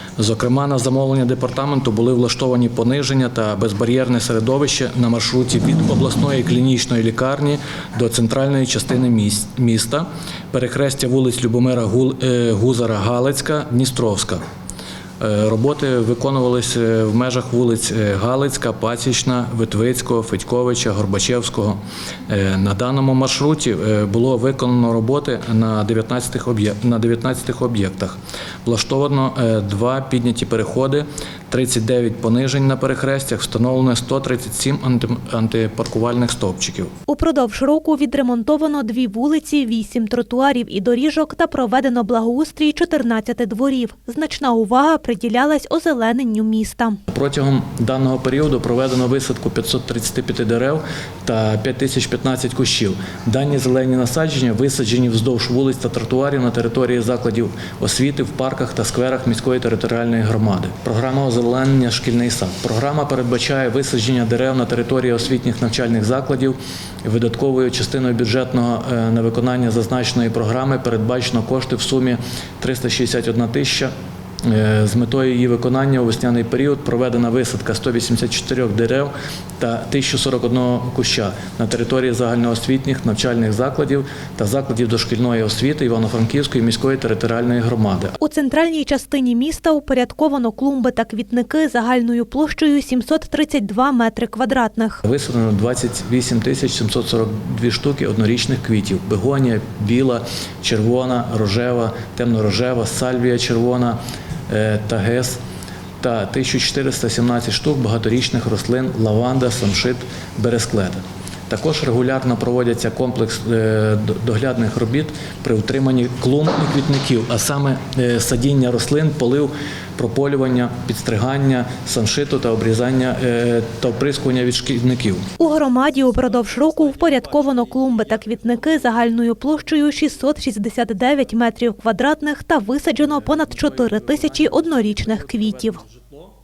Зокрема, на замовлення департаменту були влаштовані пониження та безбар'єрне середовище на маршруті від обласної клінічної лікарні до центральної частини міста, перехрестя вулиць Любомира е, Гузара Галицька, Дністровська. Е, Роботи виконувалися в межах вулиць е, Галицька, Пасічна, Витвицького, Федьковича, Горбачевського. Е, На даному маршруті було виконано роботи на 19 об'є- на 19 об'єктах. Влаштовано два підняті переходи, 39 понижень на перехрестях, встановлено 137 антипаркувальних стовпчиків. Упродовж року відремонтовано дві вулиці, вісім тротуарів і доріжок та проведено благоустрій 14 дворів. Значна увага приділялась озелененню міста. Протягом даного періоду проведено висадку 535 дерев та 5015 кущів. Дані зелені насадження висаджені вздовж вулиць та тротуарів на території закладів освіти в парках та скверах міської територіальної громади. Програма озеленення шкільний сад. Програма передбачає висадження дерев на території освітніх навчальних закладів. Видатковою частиною бюджетного е, на виконання зазначеної програми передбачено кошти в сумі 361 тисяча З метою її виконання у весняний період проведена висадка 184 дерев та 1041 куща на території загальноосвітніх навчальних закладів та закладів дошкільної освіти Івано-Франківської міської територіальної громади. У центральній частині міста упорядковано клумби та квітники загальною площею 732 метри квадратних. Висадено 28 тисяч 742 штуки однорічних квітів: бегонія, біла, червона, рожева, темно-рожева, сальвія червона е, та гес та 1417 штук багаторічних рослин лаванда, самшит, бересклета. Також регулярно проводяться комплекс е, доглядних робіт при утриманні клумб і квітників, а саме е, садіння рослин, полив, прополювання, підстригання, самшиту та обрізання е, та оприскування від шкідників. У громаді упродовж року впорядковано клумби та квітники загальною площею 669 метрів квадратних та висаджено понад 4 тисячі однорічних квітів.